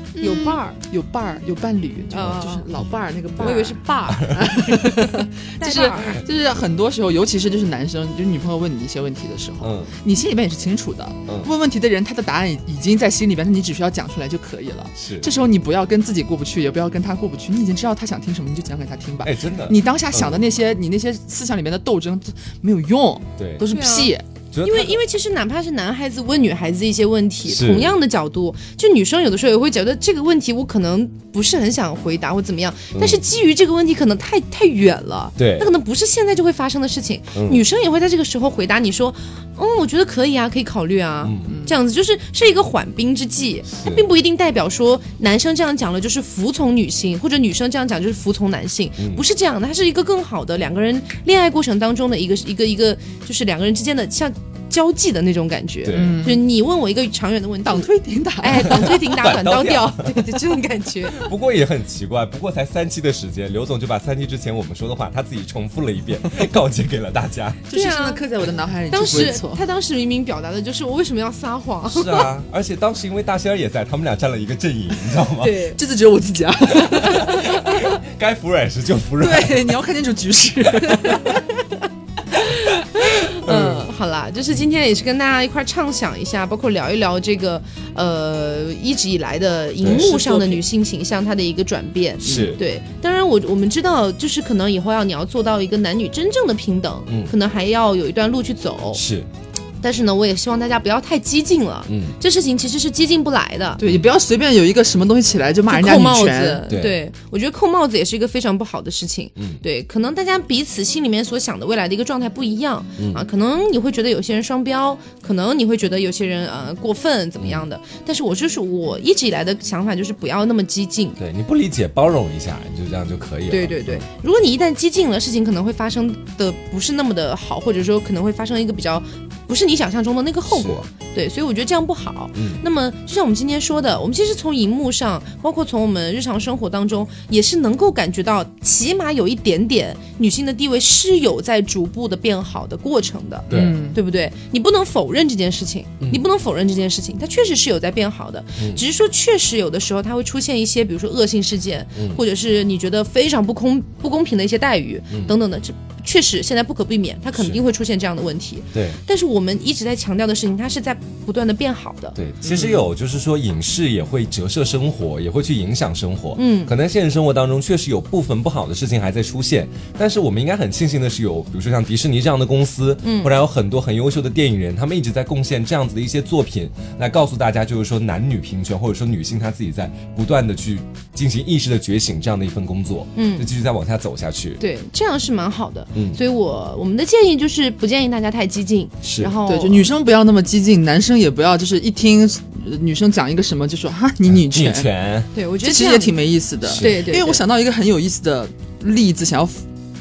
有伴儿，有伴儿有伴侣，就啊哦就是老伴儿那个伴儿。我以为是伴儿，就带是伴儿就是很多时候，尤其是就是男生，就是女朋友问你一些问题的时候，嗯你心里面也是清楚的。嗯问问题的人他的答案已已经在心里边，你只需要讲出来就可以了。是，这时候你不要跟自己过不去，也不要跟他过不去，你已经知道他想听什么，你就讲给他听吧。哎真的，你当下想的那些，你那些思想里面的斗争没有用，对都，是对啊屁。觉得因为他因为其实哪怕是男孩子问女孩子一些问题，是同样的角度，就女生有的时候也会觉得这个问题我可能不是很想回答或怎么样，但是基于这个问题可能太太远了，嗯对那可能不是现在就会发生的事情，嗯女生也会在这个时候回答你说，嗯，我觉得可以啊，可以考虑啊，嗯这样子就是是一个缓兵之计，它并不一定代表说男生这样讲了就是服从女性，或者女生这样讲就是服从男嗯性，不是这样的，它是一个更好的两个人恋爱过程当中的一个一个一个，就是两个人之间的像交际的那种感觉，对就是你问我一个长远的问题，党推顶打，哎，挡推停打，反反刀刀掉，对对，这种感 觉，不过也很奇怪，不过才三期的时间，刘总就把三期之前我们说的话他自己重复了一遍，告诫给了大家。就深深对的啊刻在我的脑海里，当就不时会错他当时明明表达的就是我为什么要撒谎。 是啊，而且当时因为大仙儿也在，他们俩站了一个阵营，你知道 吗？对，这次只有我自己啊。该服软时就服软。 对，你要看清楚局势。嗯，好啦，就是今天也是跟大家一块儿畅想一下，包括聊一聊这个呃一直以来的荧幕上的女性形象她的一个转变。是对，当然我我们知道，就是可能以后要你要做到一个男女真正的平等，嗯可能还要有一段路去走。是，但是呢，我也希望大家不要太激进了，嗯这事情其实是激进不来的。对，也不要随便有一个什么东西起来就骂人就家扣女帽权子。，对我觉得扣帽子也是一个非常不好的事情。嗯对，可能大家彼此心里面所想的未来的一个状态不一样、嗯啊，可能你会觉得有些人双标，可能你会觉得有些人呃过分怎么样的。但是我就是我一直以来的想法就是不要那么激进。对，你不理解包容一下，你就这样就可以了。嗯对对对，如果你一旦激进了，事情可能会发生的不是那么的好，或者说可能会发生一个比较不是你想象中的那个后果。对，所以我觉得这样不好。嗯那么就像我们今天说的，我们其实从荧幕上，包括从我们日常生活当中，也是能够感觉到，起码有一点点女性的地位是有在逐步的变好的过程的。对，嗯对不对？你不能否认这件事情，你不能否认这件事情，它确实是有在变好的，只是说确实有的时候它会出现一些，比如说恶性事件，或者是你觉得非常不公不公平的一些待遇、等等的，这确实现在不可避免，它肯定会出现这样的问题。对但是我们一直在强调的事情，它是在不断的变好的。对，其实有就是说影视也会折射生活，也会去影响生活。嗯，可能现实生活当中确实有部分不好的事情还在出现，但是我们应该很庆幸的是有，比如说像迪士尼这样的公司，嗯，或者有很多很优秀的电影人，他们一直在贡献这样子的一些作品，来告诉大家就是说男女平权，或者说女性她自己在不断的去进行意识的觉醒这样的一份工作，嗯，就继续再往下走下去。对，这样是蛮好的。嗯所以我我们的建议就是不建议大家太激进，是然后对，就女生不要那么激进，男生也不要就是一听呃女生讲一个什么就说哈你女权，女权，对我觉这得这其实样也挺没意思的。是对对，因为我对想到一个很有意思的例子，想要 f-